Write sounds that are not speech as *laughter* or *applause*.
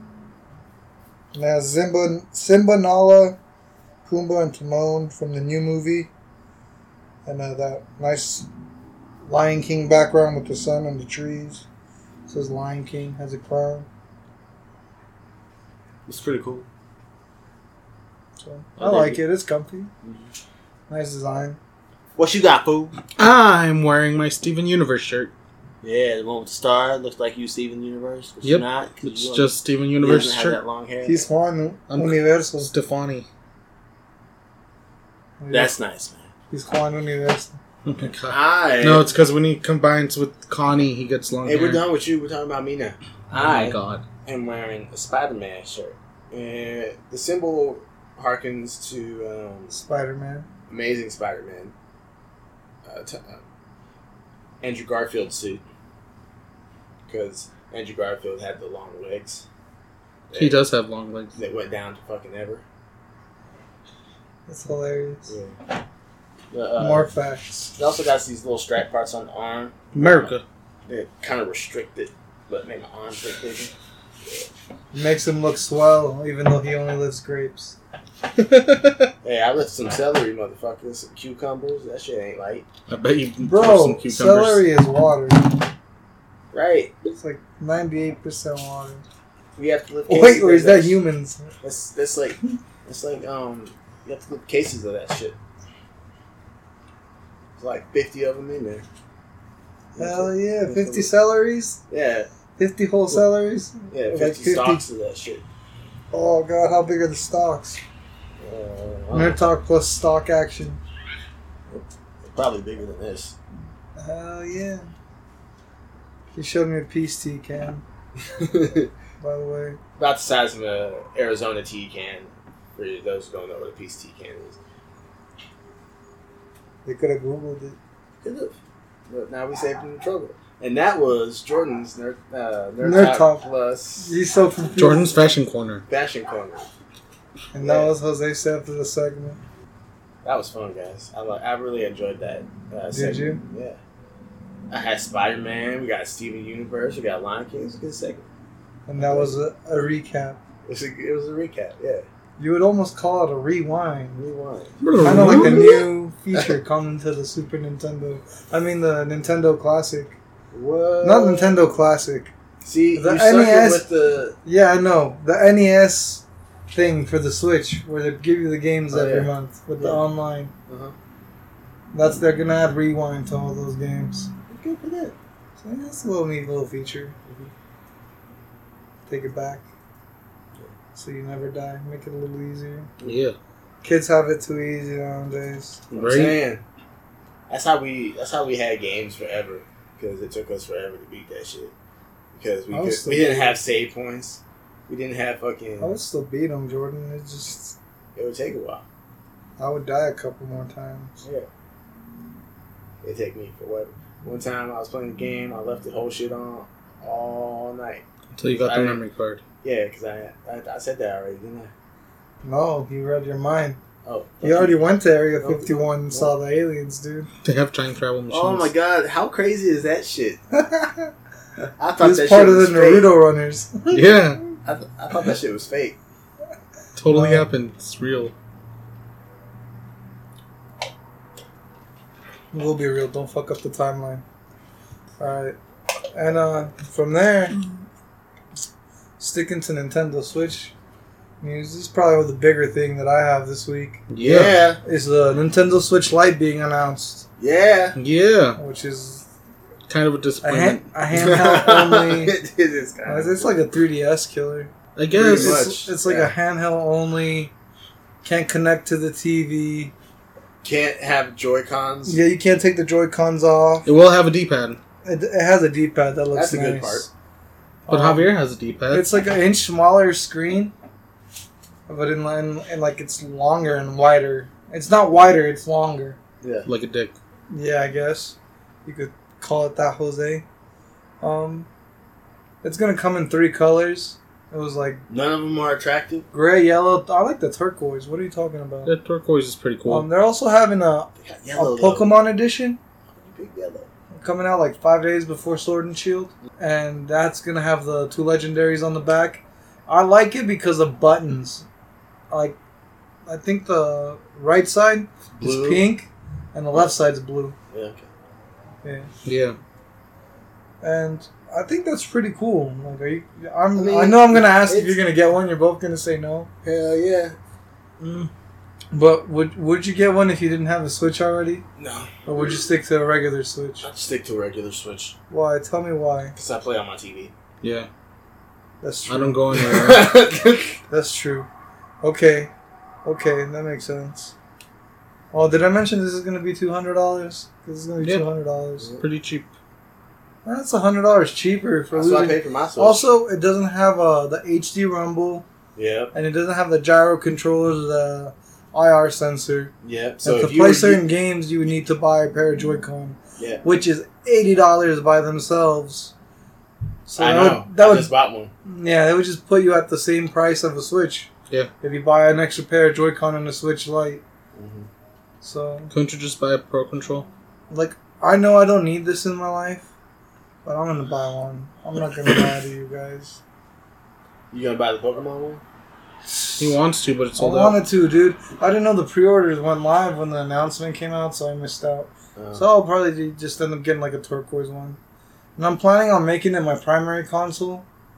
And it has Simba, Simba, Nala, Pumbaa, and Timon from the new movie, and uh, that nice Lion King background with the sun and the trees. It says Lion King has a crown. It's pretty cool. So I I like it. it. It's comfy. Nice design. What you got, fool? I'm wearing my Steven Universe shirt. Yeah, the one with the star looks like you, Steven Universe. But Yep. you're not. 'cause It's you don't- just Steven Universe shirt. that long hair. He's Juan I'm- Universo. Stefani. That's nice, man. He's Juan Universo. Oh. I No, it's because when he combines with Connie, he gets long Hey, hair. we're done with you. We're talking about me now. Oh my I God. am wearing a Spider-Man shirt, and the symbol harkens to um, Spider Man. Amazing Spider-Man. Uh, t- uh, Andrew Garfield suit, because Andrew Garfield had the long legs. He does have long legs. That went down to fucking ever. That's hilarious. Yeah. The, uh, More facts. He also got these little strap parts on the arm. America. They're kind of restricted, but make my arms look bigger. Makes him look swell, even though he only lives grapes. *laughs* Hey, I left some celery, motherfuckers. Some cucumbers. That shit ain't light. I bet you put some Bro, cucumbers. celery is water. Right. It's like 98% water. We have to lift. Wait, or of is that humans? That's that's like that's like um you have to lift cases of that shit. There's like fifty of them in there. Hell yeah, 50 celeries? Yeah, 50 whole celeries? yeah, Like fifty 50 stalks of that shit. Oh god, how big are the stalks? Uh, Nerd Talk plus stock action. probably bigger than this. Hell yeah. He showed me a peace tea can, *laughs* by the way. About the size of an Arizona tea can. For those who don't know what a peace tea can is. They could have Googled it. Could have. But now we saved him the trouble. And that was Jordan's Nerd, uh, Nerd, Nerd Talk, Talk. Plus He's so confused. Jordan's Fashion Corner. Fashion Corner. And that was Jose said for the segment. That was fun, guys. I, I really enjoyed that. Uh, Did segment. Yeah. I had Spider Man. We got Steven Universe. We got Lion King. It was a good segment. And that was a, a recap. It was a, it was a recap. Yeah. You would almost call it a rewind. Rewind. Kind of like the new feature coming to the Super Nintendo. I mean, the Nintendo Classic. What? Not Nintendo Classic. See, The you suck it NES with the. Yeah, I know. The NES thing for the Switch, where they give you the games Oh, every yeah. month with the online. Uh-huh. That's they're gonna add rewind to all those games. Good for that. So that's a little neat little feature. Take it back, so you never die. Make it a little easier. Yeah. Kids have it too easy nowadays. Right. saying. That's how we. That's how we had games forever. Because it took us forever to beat that shit. Because we could, we didn't have save points. We didn't have fucking. I would still beat them, Jordan. It just It would take a while. I would die a couple more times. Yeah. It take me for forever. One time I was playing the game, I left the whole shit on all night. Until you got the memory card. Yeah, because I, I I said that already, didn't I? No, you read your mind. Oh, He already went to Area Oh, 51 and saw the aliens, dude. They have time travel machines. Oh my god, how crazy is that shit? *laughs* I thought that was that part shit of the was fake. Naruto runners. *laughs* Yeah. I, th- I thought that shit was fake. Totally Wow. happened. It's real. We'll be real. Don't fuck up the timeline. All right, and uh, from there, sticking to Nintendo Switch news. This is probably the bigger thing that I have this week Yeah. Yeah, is the Nintendo Switch Lite being announced, yeah. Yeah. which is Kind of a a, disappointment. hand, a handheld *laughs* only. it is kind It's like a 3DS killer. I Pretty guess. much. It's, it's like yeah. a handheld only. Can't connect to the TV. Can't have Joy Cons. Yeah, you can't take the Joy Cons off. It will have a D-pad. It, it has a D-pad that looks That's a good part. But Um, Javier has a D-pad. It's like an inch smaller screen, but in, in, in like it's longer and wider. It's not wider; it's longer. Yeah. like a dick. Yeah, I guess you could call it that, Jose. Um, it's gonna come in three colors. It was like None of them are attractive. gray, yellow. I like the turquoise. What are you talking about? That turquoise is pretty cool. Um, they're also having a, They got a yellow. though. Pokemon edition Big yellow. coming out like five days before Sword and Shield, and that's gonna have the two legendaries on the back. I like it because of buttons. Like, I think the right side Blue. is pink, and the left side's blue. Yeah. Okay. Yeah, yeah. and I think that's pretty cool. Like, are you? I'm. I I, know I'm gonna ask if you're gonna get one. You're both gonna say no. Hell yeah. Mm. But would would you get one if you didn't have a Switch already, No. or would you stick to a regular Switch? I'd stick to a regular Switch Why? Tell me why. because I play on my TV. Yeah. That's true. I don't go anywhere. *laughs* That's true. Okay. Okay, that makes sense. Oh, did I mention this is going to be two hundred dollars? This is going to be Yeah. two hundred dollars. pretty cheap. That's hundred dollars cheaper for That's what I losing. for my Switch. Also, it doesn't have uh, the HD rumble, Yep. and it doesn't have the gyro controllers, or the IR sensor. Yep. So So to if you play were, certain games, you would need to buy a pair of Joy-Con, yeah. which is eighty dollars by themselves. So I that know. would, that I would just bought one. Yeah, it would just put you at the same price of a Switch. Yeah. If you buy an extra pair of Joy-Con and a Switch Lite. Mm-hmm. So, Couldn't you just buy a Pro Control? like, I know I don't need this in my life, but I'm gonna buy one. I'm not gonna lie to you guys. You gonna buy the Pokemon one? He wants to, but it's all I sold out. wanted to, dude. I didn't know the pre-orders went live when the announcement came out, so I missed out. Uh, So I'll probably just end up getting like a turquoise one. And I'm planning on making it my primary console,